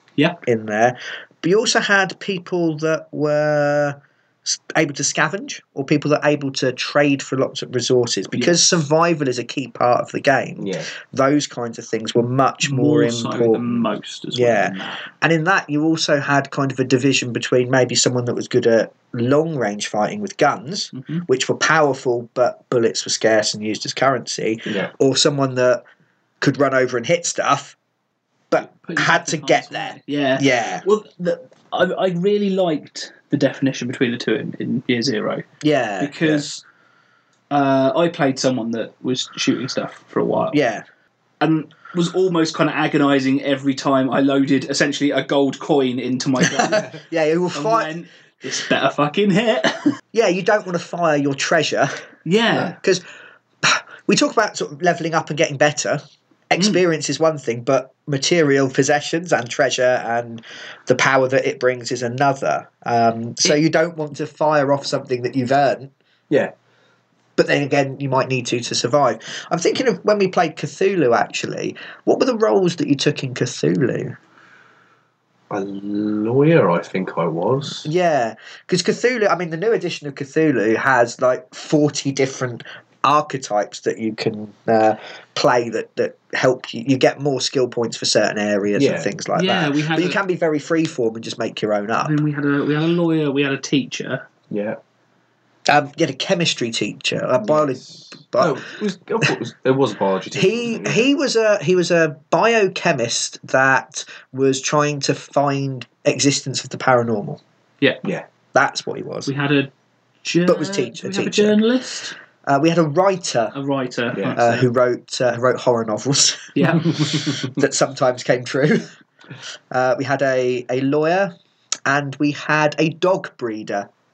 Yeah. In there, but you also had people that were s- able to scavenge or people that are able to trade for lots of resources because survival is a key part of the game. Yeah. Those kinds of things were much more, so important. than most as Yeah. well. in that. And in that, you also had kind of a division between maybe someone that was good at long range fighting with guns, Mhm. which were powerful, but bullets were scarce and used as currency, Yeah. or someone that could run over and hit stuff, but Put had yourself to in get harm's there. way. Yeah. Yeah, Well, the, I, I really liked the definition between the two in, in year zero. yeah. because uh, I played someone that was shooting stuff for a while, Yeah. and was almost kind of agonising every time I loaded essentially a gold coin into my gun. Yeah, yeah you will and fi- went, this better fucking hit. yeah, you don't want to fire your treasure yeah, because we talk about sort of leveling up and getting better. Experience is one thing, but material possessions and treasure and the power that it brings is another. Um, so you don't want to fire off something that you've earned, Yeah. but then again, you might need to to survive. I'm thinking of when we played Cthulhu. Actually, what were the roles that you took in Cthulhu? A lawyer, I think I was. Yeah, because Cthulhu. I mean, the new edition of Cthulhu has like forty different archetypes that you can uh, play that that help you. You get more skill points for certain areas Yeah. and things like yeah. that. We had. But you a- Mm. can be very freeform and just make your own I up. mean, we had a we had a lawyer, we had a teacher. Yeah. Um, you had a chemistry teacher, a biology. Oh, it was, I thought it was, there was a biology teacher. He wasn't there? he was a he was a biochemist that was trying to find existence of the paranormal. Yeah. Yeah. that's what he was. We had a. Jour- But was teacher- did we have a teacher. journalist. Uh, we had a writer A writer. Yeah. that's uh, it. who wrote uh, who wrote horror novels yeah. that sometimes came true. Uh, we had a, a lawyer, and we had a dog breeder.